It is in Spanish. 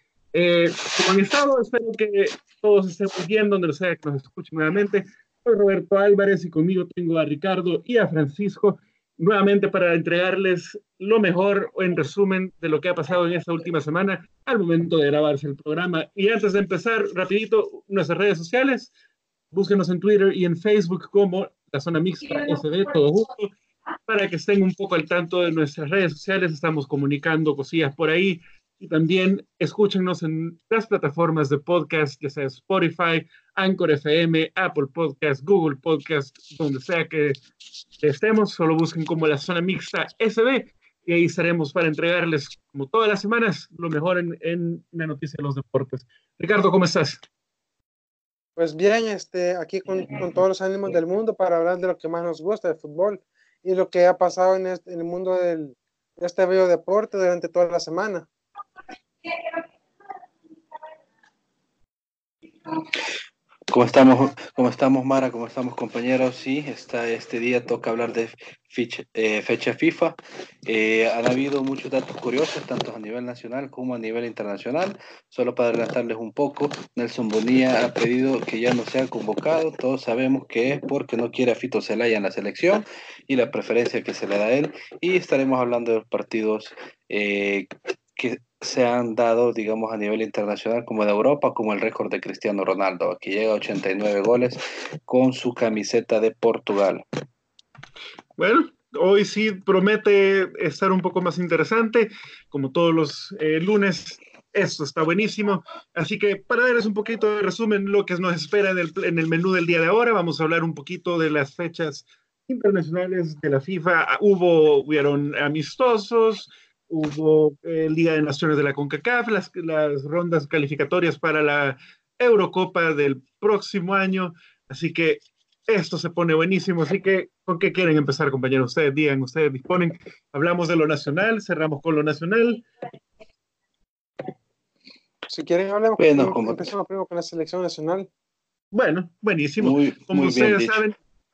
Eh, como han estado, espero que todos estén bien, donde sea que nos escuchen nuevamente. Soy Roberto Álvarez y conmigo tengo a Ricardo y a Francisco nuevamente para entregarles lo mejor en resumen de lo que ha pasado en esta última semana al momento de grabarse el programa. Y antes de empezar, rapidito, nuestras redes sociales, búsquenos en Twitter y en Facebook como la zona mixta SD, todo junto, para que estén un poco al tanto de nuestras redes sociales. Estamos comunicando cosillas por ahí. Y también escúchenos en las plataformas de podcast, ya sea Spotify, Anchor FM, Apple Podcast, Google Podcast, donde sea que estemos, solo busquen como la zona mixta SB y ahí estaremos para entregarles, como todas las semanas, lo mejor en, en la noticia de los deportes. Ricardo, ¿cómo estás? Pues bien, este, aquí con, con, todos los ánimos del mundo para hablar de lo que más nos gusta, el fútbol, y lo que ha pasado en, el mundo de este bello deporte durante toda la semana. ¿Cómo estamos, cómo estamos, Mara? ¿Cómo estamos, compañeros? Sí, está, este día toca hablar de fecha, eh, fecha FIFA. Eh, han habido muchos datos curiosos, tanto a nivel nacional como a nivel internacional. Solo para adelantarles un poco, Nelson Bonilla ha pedido que ya no sea convocado. Todos sabemos que es porque no quiere a Fito Zelaya en la selección y la preferencia que se le da a él. Y estaremos hablando de los partidos eh, que se han dado, digamos, a nivel internacional como de Europa, como el récord de Cristiano Ronaldo, que llega a 89 goles con su camiseta de Portugal. Bueno, hoy sí promete estar un poco más interesante, como todos los eh, lunes. Esto está buenísimo. Así que para darles un poquito de resumen lo que nos espera en el, en el menú del día de ahora, vamos a hablar un poquito de las fechas internacionales de la FIFA. Hubo, hubieron amistosos, hubo eh, Liga de Naciones de la CONCACAF, las, las rondas calificatorias para la Eurocopa del próximo año, así que esto se pone buenísimo, así que ¿con qué quieren empezar, compañeros? Ustedes digan, ustedes disponen. Hablamos de lo nacional, cerramos con lo nacional. Si quieren, hablemos bueno, con, empezamos primero con la selección nacional. Bueno, buenísimo. Muy, como ustedes saben,